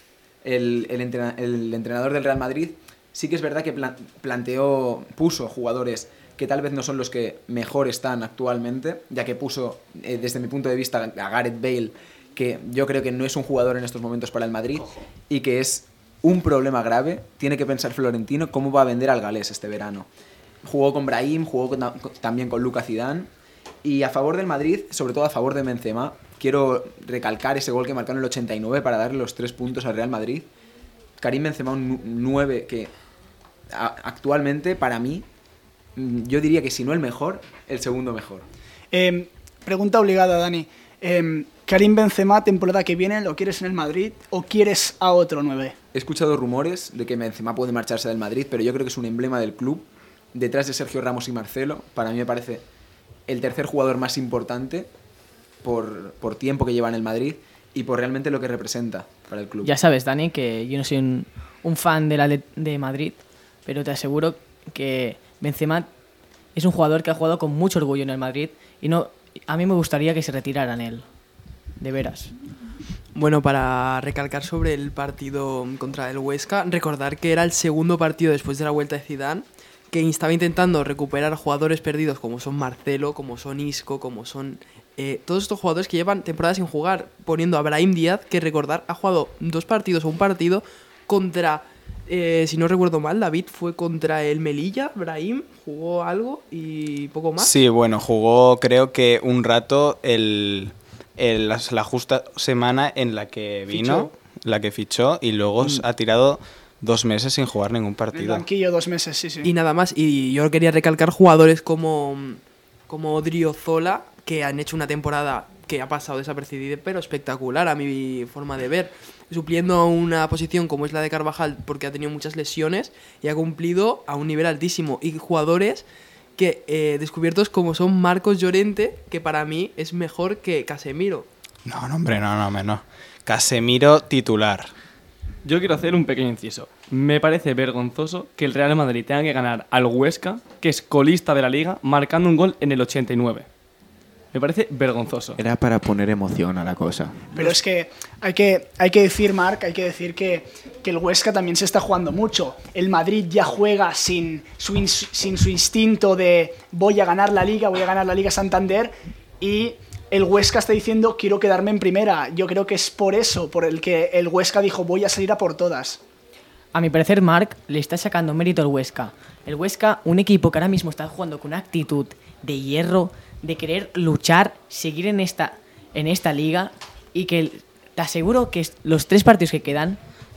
el, el entrena- el entrenador del Real Madrid sí que es verdad que plan- planteó, puso jugadores que tal vez no son los que mejor están actualmente, ya que puso, eh, desde mi punto de vista, a Gareth Bale, que yo creo que no es un jugador en estos momentos para el Madrid y que es un problema grave. Tiene que pensar Florentino cómo va a vender al galés este verano. Jugó con Brahim, jugó con- también con Luca Zidane. Y a favor del Madrid, sobre todo a favor de Benzema, quiero recalcar ese gol que marcó en el 89 para darle los tres puntos al Real Madrid. Karim Benzema un 9 que actualmente para mí mm, yo diría que si no el mejor, el segundo mejor. Em, pregunta obligada, Dani. Em, Karim Benzema, temporada que viene, ¿lo quieres en el Madrid o quieres a otro 9? He escuchado rumores de que Benzema puede marcharse del Madrid, pero yo creo que es un emblema del club. Detrás de Sergio Ramos y Marcelo, para mí me parece el tercer jugador más importante por, por tiempo que lleva en el Madrid y por realmente lo que representa para el club. Ya sabes, Dani, que yo no soy un, un fan de, la de Madrid, pero te aseguro que Benzema es un jugador que ha jugado con mucho orgullo en el Madrid y no a mí me gustaría que se retirara en él. De veras. Bueno, para recalcar sobre el partido contra el Huesca, recordar que era el segundo partido después de la vuelta de Zidane que estaba intentando recuperar jugadores perdidos como son Marcelo, como son Isco, como son eh, todos estos jugadores que llevan temporadas sin jugar, poniendo a Brahim Díaz, que recordar ha jugado dos partidos o un partido contra eh, si no recuerdo mal, David fue contra el Melilla, Brahim, jugó algo y poco más. Sí, bueno, jugó creo que un rato el, el- la, la justa semana en la que vino, la que fichó, y luego s- ha tirado dos meses sin jugar ningún En el partido. banquillo dos meses, sí, sí. Y nada más, y yo quería recalcar jugadores como, como Odriozola, que han hecho una temporada que ha pasado desapercibida, pero espectacular a mi forma de ver. Supliendo una posición como es la de Carvajal, porque ha tenido muchas lesiones y ha cumplido a un nivel altísimo. Y jugadores que eh, descubiertos como son Marcos Llorente, que para mí es mejor que Casemiro. No, no, hombre, no, no, no. Casemiro titular. Yo quiero hacer un pequeño inciso. Me parece vergonzoso que el Real Madrid tenga que ganar al Huesca, que es colista de la liga, marcando un gol en el 89. Me parece vergonzoso. Era para poner emoción a la cosa. Pero es que hay que, hay que decir, Marc, hay que decir que, que el Huesca también se está jugando mucho. El Madrid ya juega sin su, sin su instinto de voy a ganar la liga, voy a ganar la Liga Santander y el Huesca está diciendo quiero quedarme en primera. Yo creo que es por eso, por el que el Huesca dijo voy a salir a por todas. A mi parecer, Marc le está sacando mérito al Huesca. El Huesca, un equipo que ahora mismo está jugando con una actitud de hierro, de querer luchar, seguir en esta, en esta liga y que te aseguro que los tres partidos que quedan,